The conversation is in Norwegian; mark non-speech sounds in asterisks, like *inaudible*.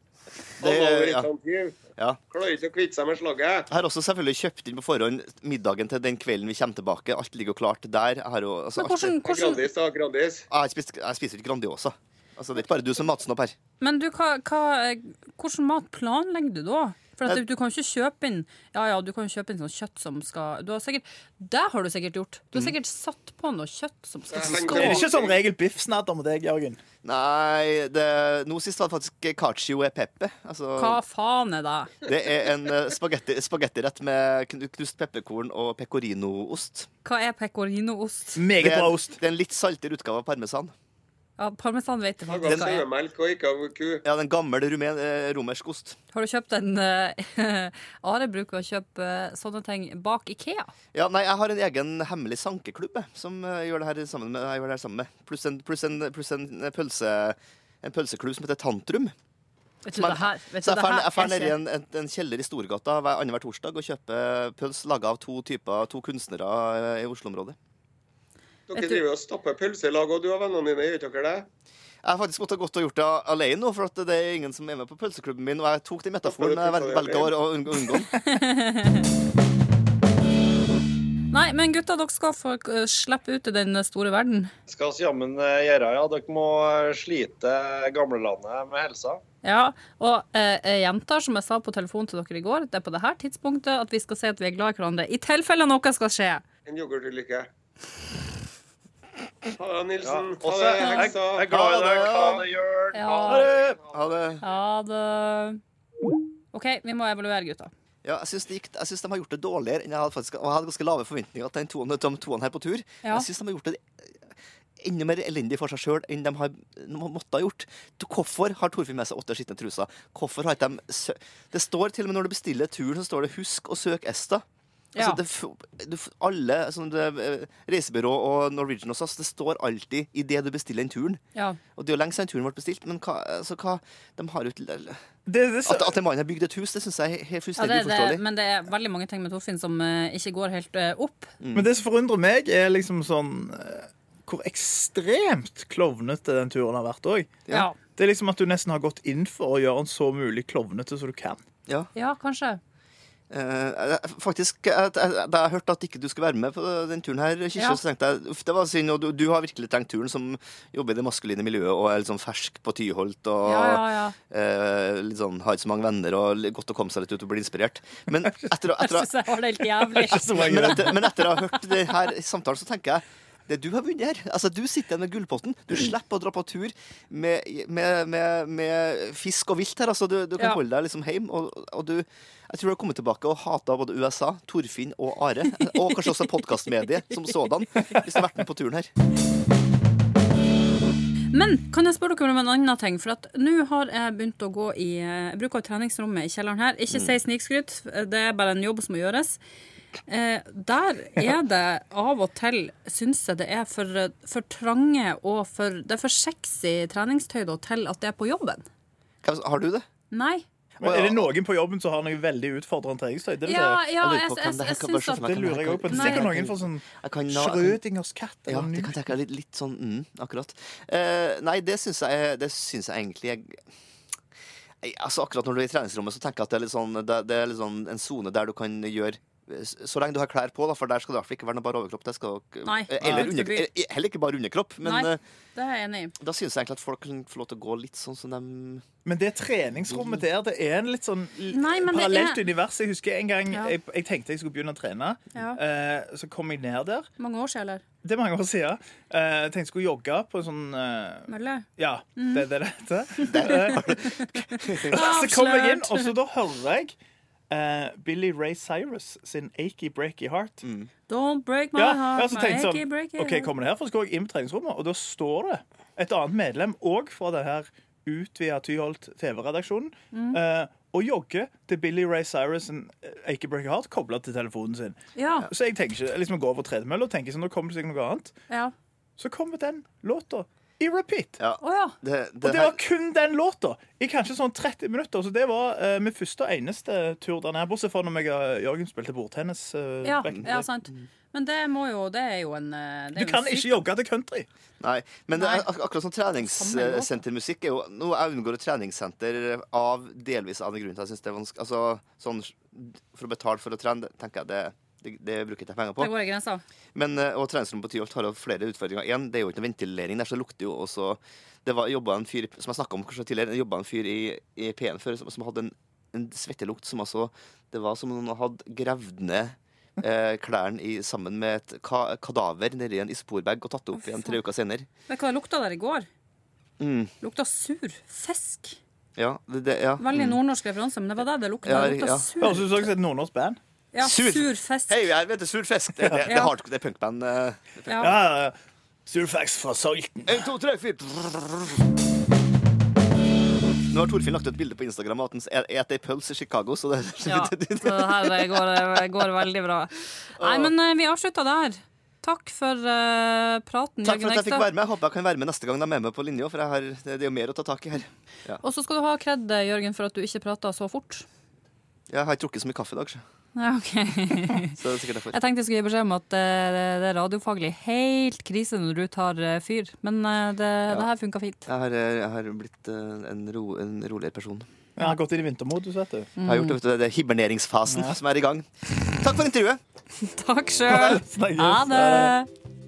Det- Analretentiv. Ja. Klarer ikke å kvitte seg med slagget. Jeg har også selvfølgelig kjøpt inn på forhånd middagen til den kvelden vi kommer tilbake. Alt ligger jo klart der. Jeg har jo altså, Men alt er- hvordan, hvordan Grandis, da. Grandis. Ah, Jeg, spiste- jeg spiser ikke Grandiosa. Altså, det er ikke bare du som er matsnobb her. Men du, hva, hva, hvordan mat planlegger du da? For at du kan jo ikke kjøpe inn Ja, ja, du kan jo kjøpe inn sånn kjøtt som skal du har sikkert, Det har du sikkert gjort. Du har Mm. sikkert satt på noe kjøtt som skal Jeg Er tenker- det ikke sånn- som regel biffsnadder med deg, Jørgen? Nei, det, nå sist var det faktisk cacio e pepe. Altså, Hva faen er det? Det er en eh, spagetti- spagettirett med knu- knust pepperkorn og pecorino-ost. Hva er pecorino-ost? Det, Meget er- bra ost. det er en litt saltere utgave av parmesan. Ja, Parmesan vet jeg Jeg faktisk Ga hva er. sauemelk og ikke av ku. Ja, den gamle rumen, eh, romersk ost. Har du kjøpt en eh, *laughs* Are bruker å kjøpe eh, sånne ting bak Ikea. Ja, nei, jeg har en egen hemmelig sankeklubb jeg, som eh, gjør det her sammen med. Jeg gjør det her sammen med. Pluss en, pluss en, pluss en pølse... En pølseklubb som heter Tantrum. Vet du det her? Vet Så jeg du, det drar her ned i er ikke en, en, en kjeller i Storgata hver annenhver torsdag og kjøper pøls laga av to typer, to kunstnere eh, i Oslo-området. Dere Vet du- driver og stapper pølser i lag, og du og vennene dine, gjør dere det? Jeg har faktisk måttet gått og gjort det alene nå, for at det er ingen som er med på pølseklubben min. Og jeg tok den metaforen, men jeg vel- velger å unngå unngå den. Nei, men gutta, dere skal få eh, slippe ut i den store verden. Skal vi jammen eh, gjøre, ja. Dere må eh, slite gamlelandet med helsa. Ja, og eh, jeg gjentar som jeg sa på telefonen til dere i går, det er på det her tidspunktet at vi skal si at vi er glad i hverandre, i tilfelle noe skal skje. En yoghurtulykke. Ha det, Ja. Nilsen. Også, Ha det, jeg, heksa. jeg er glad i deg. Ha det, Jørn. Ja. Ha det. Ha det. Ja, det... OK, vi må evaluere, gutta. Ja, jeg syns, det gikk, jeg syns de har gjort det dårligere enn jeg hadde faktisk, og jeg hadde ganske lave forventninger til den toen, de toen her på tur. Ja. Jeg syns de har gjort det eh, enda mer elendig for seg sjøl enn de har må- måtte ha gjort. Du, hvorfor har Torfinn med seg åtte skitne truser? Hvorfor har ikke de sø Det står til og med når du bestiller turen, så står det 'husk å søke Esta'. Ja. Altså, det, f- du, f- alle sånn, det, eh, reisebyrå og Norwegian og SAS, det står alltid i det du bestiller den turen. Ja. Og det er jo lenge siden turen ble bestilt, men hva, altså, hva De har jo ikke Det, det, At, at en mann har bygd et hus, det syns jeg er helt Ja, fullstendig det, det, uforståelig. men det er veldig mange ting med Torfinn som eh, ikke går helt eh, opp. Mm. Men det som forundrer meg, er liksom sånn eh, Hvor ekstremt klovnete den turen har vært òg. Ja. Det er liksom at du nesten har gått inn for å gjøre den så mulig klovnete som du kan. Ja. Ja, kanskje. Eh, jeg- faktisk, jeg- jeg- da jeg hørte at ikke du skulle være med på den turen her, Kirsti, Ja. så tenkte jeg uff, det var synd. Og du, du har virkelig trengt turen som jobber i det maskuline miljøet og er litt sånn fersk på Tyholt og Ja, ja, ja. eh, litt sånn, har ikke så mange venner og litt godt å komme seg litt ut og bli inspirert. Men *laughs* etter, å- Jeg etter, å- syns jeg har det helt jævlig. men, etter, men etter å ha hørt det her i samtalen, så tenker jeg det du har vunnet her. Altså, Du sitter igjen med gullpotten. Du slipper å dra på tur med, med, med, med fisk og vilt her. altså. Du, du kan Ja. holde deg liksom hjem. Og, og du, jeg tror du har kommet tilbake og hata både USA, Torfinn og Are. Og kanskje også podkastmediet som sådan, hvis du har vært med på turen her. Men kan jeg spørre dere om en annen ting? For at nå har jeg begynt å gå i eh, Jeg bruker jo treningsrommet i kjelleren her. Ikke si snikskryt, det er bare en jobb som må gjøres. Eh, der er det av og til, syns jeg det er for, eh, for trange og for Det er for sexy treningstøy da, til at det er på jobben. Hvem- Har du det? Nei. Men er det noen på jobben som har noe veldig utfordrende treningstøy? Det, er det Ja, det. ja, lurer jeg, på jeg, hvem jeg, det her kan syns være at som er- det lurer jeg òg på. Det er Nei. sikkert noen for sånn Jeg kan la- Schrødingers katt. Ja, Eller det nu. kan tenke litt, litt sånn mm, akkurat. Eh, nei, det syns jeg, det syns jeg egentlig jeg, Nei, altså Akkurat når du er i treningsrommet, så tenker jeg at det er litt sånn, det, det er litt sånn en sone der du kan gjøre eh, så lenge du har klær på, da, for der skal det i hvert fall ikke være noe bar overkropp. Det skal, Nei, eller Gud under, forby. eh, heller ikke bare underkropp. Men Nei. eh, Det er jeg enig i. da syns jeg egentlig at folk kan få lov til å gå litt sånn som de Men det treningsrommet der, det er en litt sånn l- Nei, men det parallelt er- univers. Jeg husker en gang Ja. jeg, jeg tenkte jeg skulle begynne å trene. Ja. Eh, så kom jeg ned der. Mange år siden, eller? Det er mange år siden. Eh, tenkte jeg skulle jogge på en sånn eh, Mølle? Ja, det er det det heter. Eh, *laughs* så kom jeg inn, og så da hører jeg eh, Billy Ray Cyrus sin Achy Breaky Heart. Don't break my Ja, heart, ja, så my tenkte jeg achy breaky sånn OK, heart. kommer det her? For så går jeg inn på treningsrommet, og da står det et annet medlem òg fra det her utvida Tyholt TV-redaksjonen. Mm. eh, og jogger til Billy Ray Cyrus and Achy Breaky Heart kobla til telefonen sin. Ja, Så jeg tenker ikke, liksom jeg går over tredemølla og tenker sånn, nå kommer det sikkert noe annet. ja. Så kommer den låta i repeat. Å ja. Det, Og det det her, var kun den låta i kanskje sånn 30 minutter. Så det var eh, min første og eneste tur der nede, bortsett fra når meg og Jørgen spilte bordtennis. eh, Ja, back in the ja, day. sant. Men det må jo Det er jo en eh, det er Du jo kan en syk- ikke jogge til country. nei, men det Nei. er ak akkurat som Samme låt. treningssentermusikk er jo Nå jeg unngår treningssenter av delvis av den grunnen til jeg syns det er vanskelig. Altså, sånn, for å betale for å trene, det tenker jeg det, det, det bruker jeg ikke penger på. Det går i grensa. Men, eh, og treningsrommet på Tyholt har jo flere utfordringer. En, det er jo ikke noe ventilering der, så det lukter jo også Det var jobba en fyr som jeg snakket om kanskje tidligere, det jobbet en fyr i, i P1 før som, som hadde en, en svettelukt som altså Det var som om noen hadde gravd ned eh, klærne i, sammen med et ka kadaver nedi en isporbag og tatt det opp igjen tre uker senere. Vet du hva det lukta der i går? Mm. Lukta sur fisk. Ja, det, det, ja. Veldig mm. nordnorsk referanse, men det var det det lukta. Ja, det lukta ja. Høres sur, ut som et nordnorsk band. ja, Sur. sur fisk. Hei, jeg vet det, sur fisk! Det, det, det, er Ja. hard- det er punkband. eh. Ja. Ja, Surfax fra Salten. En, to, tre, fire. Nå har Torfinn lagt ut et bilde på Instagram av at han spiser ei pølse i Chicago. Så det, Ja, så det her eh, går, eh, går veldig bra. Nei, men eh, vi avslutta der. Takk for eh, praten, *laughs* Takk for Jørgen at jeg fikk Ekstad. være med. Jeg håper jeg kan være med neste gang de er med meg på linja, for jeg har, det er jo mer å ta tak i her. Og så skal du ha kred, Jørgen, for at du ikke prata så fort. Jeg har ikke drukket så mye kaffe i dag, så Ja, ok. Jeg så det er sikkert derfor. tenkte jeg skulle gi beskjed om at eh, det er radiofaglig helt krise når du tar eh, fyr, men eh, det, det her funka fint. *laughs* Jeg har, eh, jeg har blitt eh, en, ro, en roligere person. Jeg har gått inn i vintermodus, vet du. Jeg har gjort det, vet du, det er hiberneringsfasen som er i gang. Takk for intervjuet. Takk *laughs* sjøl! Snakkes. Ha det!